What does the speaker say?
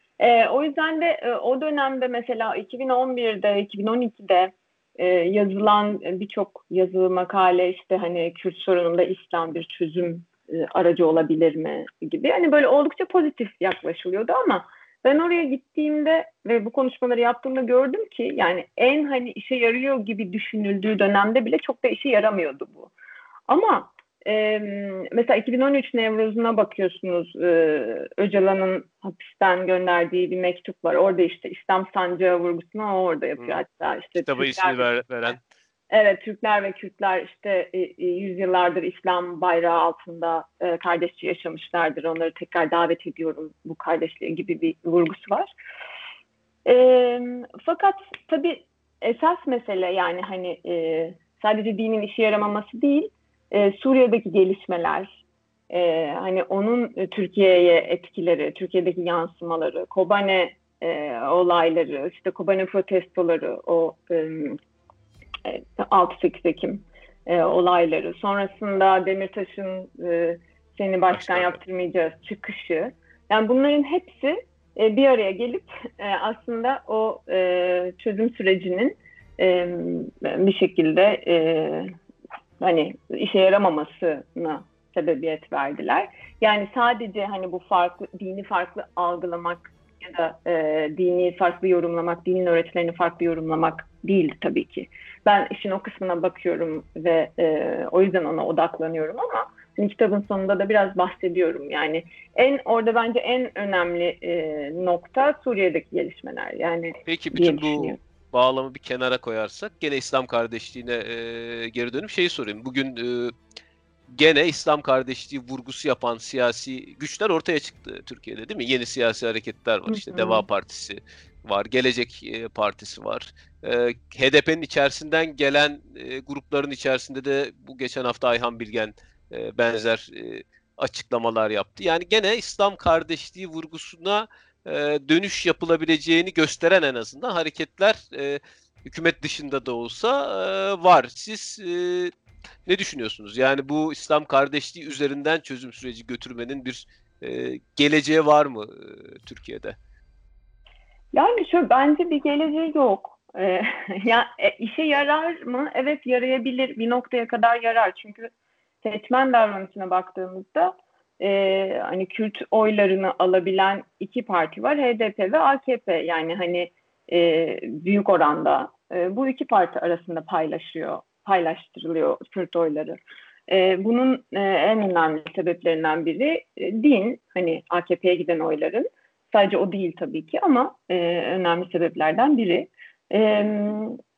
E, o yüzden de e, o dönemde mesela 2011'de, 2012'de e, yazılan birçok yazı, makale işte hani Kürt sorununda İslam bir çözüm e, aracı olabilir mi gibi. Hani böyle oldukça pozitif yaklaşılıyordu ama ben oraya gittiğimde ve bu konuşmaları yaptığımda gördüm ki yani en hani işe yarıyor gibi düşünüldüğü dönemde bile çok da işe yaramıyordu bu. Ama e, mesela 2013 Nevruz'una bakıyorsunuz e, Öcalan'ın hapisten gönderdiği bir mektup var. Orada işte İslam sancağı vurgusunu orada yapıyor. Hmm. Hatta işte Kitabı ismi ver, veren. Evet, Türkler ve Kürtler işte e, e, yüzyıllardır İslam bayrağı altında e, kardeşçe yaşamışlardır. Onları tekrar davet ediyorum bu kardeşliğe gibi bir vurgusu var. E, fakat tabii esas mesele yani hani e, sadece dinin işe yaramaması değil, e, Suriye'deki gelişmeler, e, hani onun e, Türkiye'ye etkileri, Türkiye'deki yansımaları, Kobane e, olayları, işte Kobane protestoları, o e, 6-8 Ekim e, olayları, sonrasında Demirtaş'ın e, seni başkan yaptırmayacağız çıkışı. Yani bunların hepsi e, bir araya gelip e, aslında o e, çözüm sürecinin e, bir şekilde e, hani işe yaramamasına sebebiyet verdiler. Yani sadece hani bu farklı dini farklı algılamak ya da e, dini farklı yorumlamak, dinin öğretilerini farklı yorumlamak değildi tabii ki. Ben işin o kısmına bakıyorum ve e, o yüzden ona odaklanıyorum ama hani kitabın sonunda da biraz bahsediyorum. Yani en orada bence en önemli e, nokta Suriye'deki gelişmeler. Yani Peki bütün bu bağlamı bir kenara koyarsak gene İslam kardeşliğine e, geri dönüp şeyi sorayım. Bugün e, gene İslam kardeşliği vurgusu yapan siyasi güçler ortaya çıktı Türkiye'de değil mi? Yeni siyasi hareketler var. İşte Deva Partisi var, Gelecek e, Partisi var. E, HDP'nin içerisinden gelen e, grupların içerisinde de bu geçen hafta Ayhan Bilgen benzer açıklamalar yaptı. Yani gene İslam kardeşliği vurgusuna dönüş yapılabileceğini gösteren en azından hareketler hükümet dışında da olsa var. Siz ne düşünüyorsunuz? Yani bu İslam kardeşliği üzerinden çözüm süreci götürmenin bir e, geleceği var mı e, Türkiye'de? Yani şu bence bir geleceği yok. Ee, ya e, işe yarar mı? Evet yarayabilir. Bir noktaya kadar yarar. Çünkü seçmen davranışına baktığımızda e, hani Kürt oylarını alabilen iki parti var. HDP ve AKP. Yani hani e, büyük oranda e, bu iki parti arasında paylaşıyor paylaştırılıyor Kürt oyları. E, bunun e, en önemli sebeplerinden biri e, din, hani AKP'ye giden oyların. Sadece o değil tabii ki ama e, önemli sebeplerden biri. E,